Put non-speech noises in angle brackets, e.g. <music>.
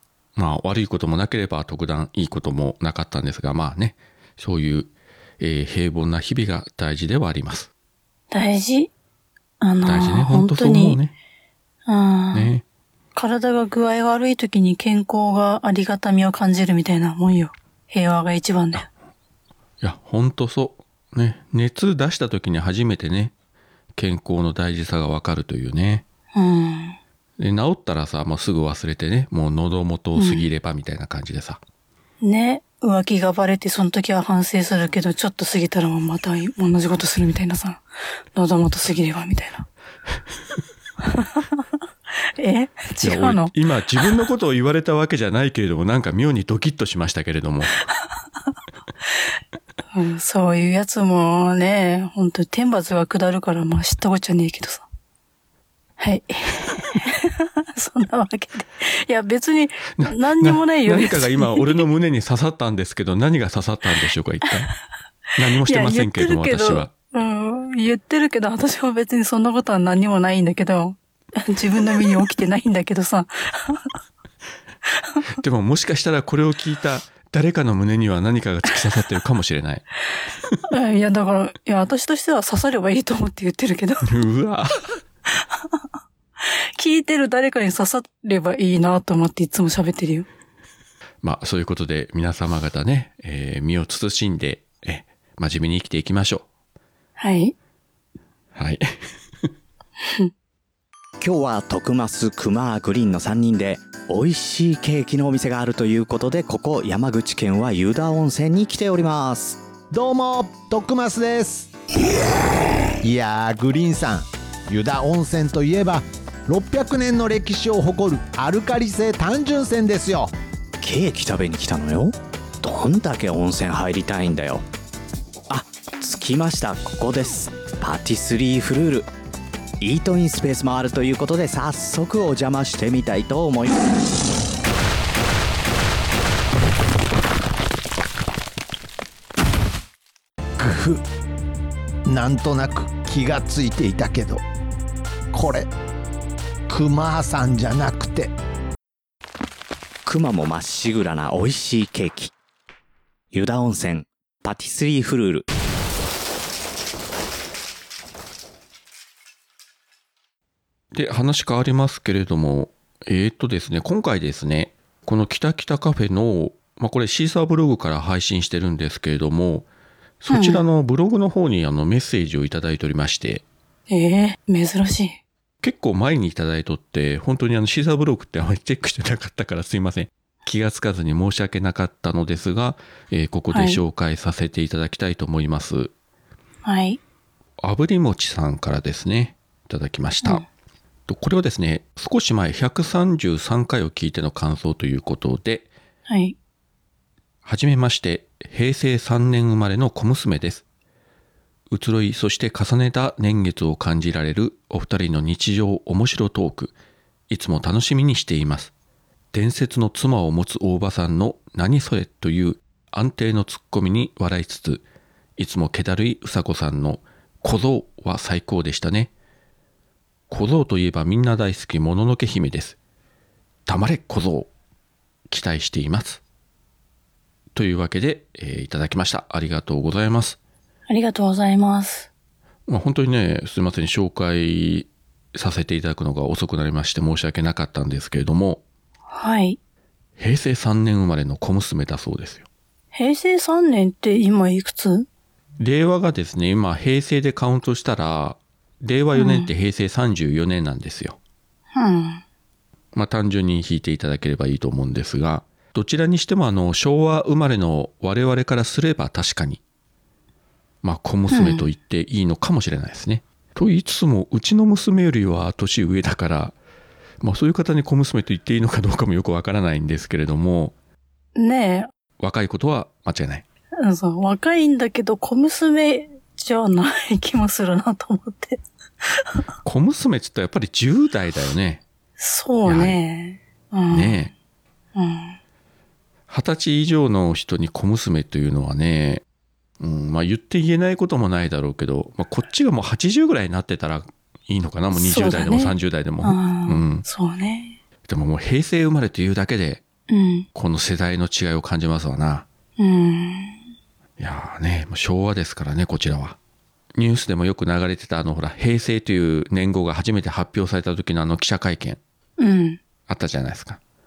まあ悪いこともなければ特段いいこともなかったんですがまあねそういう、えー平凡な日々が大事ではあります大事。あのー大事ね本本当当そう思うに、ねうんね体が具合悪い時に健康がありがたみを感じるみたいなもんよ。平和が一番だよ。いや本当そうね熱出した時に初めてね健康の大事さがわかるというねうん。で治ったらさもうすぐ忘れてねもう喉元を過ぎればみたいな感じでさ、ね。浮気がバレて、その時は反省するけど、ちょっと過ぎたらもうまた同じことするみたいなさ。喉元過ぎればみた <laughs> いな。えいや違うの俺今自分のことを言われたわけじゃないけれどもなんか妙にドキッとしましたけれどもうん、そういうやつもね、ほんと天罰が下るから、まあ知ったことじゃねえけどさ。はい。 <laughs> そんなわけで。いや、別に <laughs> 何にもないよ。な何かが今別に俺の胸に刺さったんです <laughs> けど、何が刺さったんでしょうか、一体。何もしてませんけれども、いや私は。。うん、言ってるけど、私は別にそんなことは何もないんだけど、 <laughs> 自分の身に起きてないんだけどさ。でももしかしたらこれを聞いた誰かの胸には何かが突き刺さってるかもしれない。うんいや、だから、いや、私としては刺さればいいと思って言ってるけど、 <laughs> うわ聞いてる誰かに刺さればいいなと思っていつも喋ってるよ。まあ、そういうことで皆様方ね、えー身を慎んで、え、真面目に生きていきましょはい。う。はい。今日は徳マスクマーグリーンの3人で美味しいケーキのお店があるということでここ山口県は湯田温泉に来ておりますどうもトックマスですいやーグリーンさん湯田温泉といえば600年の歴史を誇るアルカリ性単純泉ですよケーキ食べに来たのよどんだけ温泉入りたいんだよあ着きましたここですパティスリーフルールイートインスペースもあるということで早速お邪魔してみたいと思いますグフなんとなく気がついていたけどこれクマさんじゃなくて熊もまっしぐらな美味しいケーキ湯田温泉パティスリーフルールで話変わりますけれどもえー、っとですね今回ですねこの「きたきたカフェの」まあ、これシーサーブログから配信してるんですけれどもそちらのブログの方にあのメッセージをいただいておりまして、ええ珍しい。結構前にいただいとって本当にあのシーサーブログってあまりチェックしてなかったからすいません気がつかずに申し訳なかったのですが、えーここではい紹介させていただきたいと思います、はい。炙り餅さんからですねいただきました、うんとこれはですね少し前133回を聞いての感想ということではい。はじめまして平成3年生まれの小娘です移ろいそして重ねた年月を感じられるお二人の日常面白トークいつも楽しみにしています伝説の妻を持つ大場さんの「何それ」という安定のツッコミに笑いつついつも気だるいうさこさんの「小僧」は最高でしたね小僧といえばみんな大好きもののけ姫です黙れ小僧期待していますというわけで、えーいただきましたありがとうございますありがとうございます。まあ、本当にねすいません紹介させていただくのが遅くなりまして申し訳なかったんですけれどもはい。平成3年生まれの小娘だそうですよ平成3年って今いくつ令和がですね今平成でカウントしたら令和4年って平成34年なんですよ、うん。まあ単純に引いていただければいいと思うんですがどちらにしてもあの昭和生まれの我々からすれば確かにまあ小娘と言っていいのかもしれないですね。と言いつつもうちの娘よりは年上だから、まあ、そういう方に小娘と言っていいのかどうかもよくわからないんですけれどもね若いことは間違いない。えうん、そう、若いんだけど、小娘じゃない気もするなと思って。小娘っつったらやっぱり10代だよね。そうね。うん。ねえ。うん。二十歳以上の人に小娘というのはね、うん、まあ言って言えないこともないだろうけど、まあ、こっちがもう80ぐらいになってたらいいのかなもうそう20だ代ねでも30代でも、あーうんそうね。でももう平成生まれというだけでうん。この世代の違いを感じますわなうん。いやーねもう昭和ですからねこちらはニュースでもよく流れてたあのほら平成という年号が初めて発表された時のあの記者会見うん。あったじゃないですか